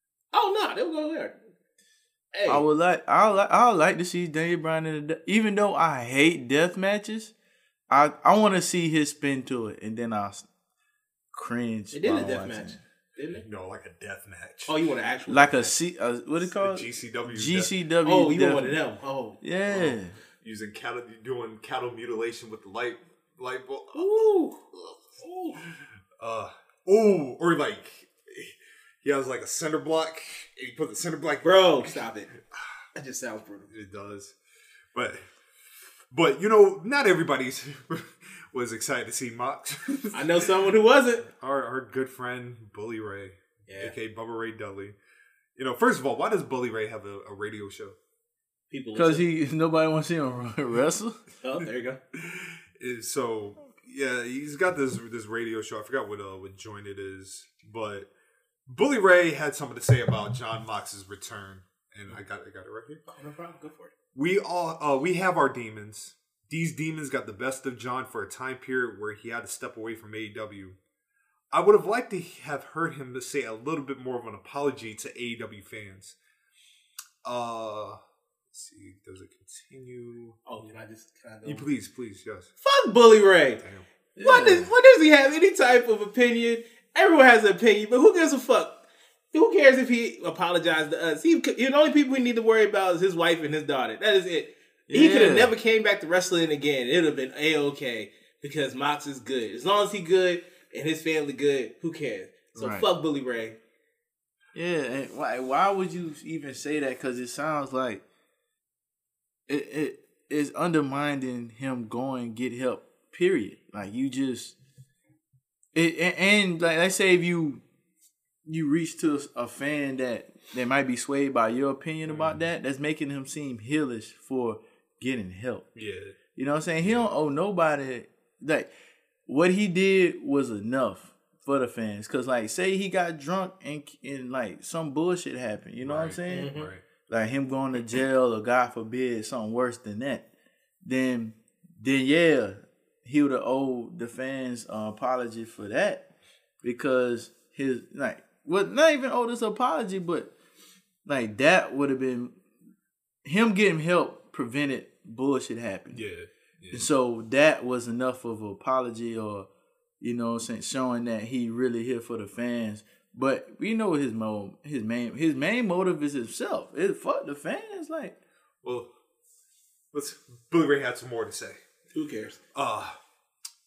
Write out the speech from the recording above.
Oh no, they will go there. Hey, I would like. I would like. I would like to see Daniel Bryan in. A, de- even though I hate death matches, I I want to see his spin to it, and then I'll s- cringe. they did a while death watching match, it. didn't they? No, like a death match. Oh, you want an actual Like a death match. C. A, what it The called? GCW. death- GCW. Oh, you death- want one of them? Oh, Yeah. using cattle, doing cattle mutilation with the light, light bulb. ooh, Oh. ooh. Uh, oh, or like he has like a center block. And he put the center block. bro, stop it. That just sounds brutal. It does, but but you know, not everybody's was excited to see Mox. I know someone who wasn't. our our good friend Bully Ray, Yeah, aka Bubba Ray Dudley. You know, first of all, why does Bully Ray have a, a radio show? people. Because he nobody wants to see him wrestle. Oh, there you go. is- so yeah, he's got this this radio show. I forgot what uh, what joint it is, but Bully Ray had something to say about John Mox's return, and I got I got it right here. Oh, no problem. Go for it. We all uh, we have our demons. These demons got the best of John for a time period where he had to step away from AEW. I would have liked to have heard him to say a little bit more of an apology to AEW fans. E Uh, see, does it continue? Oh, can I just kind of You please, please, yes. fuck Bully Ray? Damn. What does what does he have any type of opinion? Everyone has an opinion, but who gives a fuck? Who cares if he apologized to us? He, could- the only people we need to worry about is his wife and his daughter. That is it. He could have Yeah. never came back to wrestling again. It would have been a okay because Mox is good. As long as he good and his family good, who cares? So Right. fuck Bully Ray. Yeah, and why why would you even say that? Because it sounds like it it is undermining him going get help. Period. Like you just it and, and like let's say if you you reach to a fan that that might be swayed by your opinion about that, that's making him seem heelish for getting help. Yeah. You know what I'm saying? He don't owe nobody. Like what he did was enough for the fans. Cause like say he got drunk and and like some bullshit happened. You know what I'm Right. Mm-hmm. saying? Right. Like him going to jail or God forbid something worse than that. Then then yeah, he would have owed the fans an apology for that because his like well not even owe this apology, but like that would have been him getting help prevented bullshit happening. Yeah. And so that was enough of an apology or, you know, what I'm saying, showing that he really here for the fans. But we know his mo his main his main motive is himself. It fuck the fans. Like Well, let's. Billy Ray had some more to say. Who cares? Uh,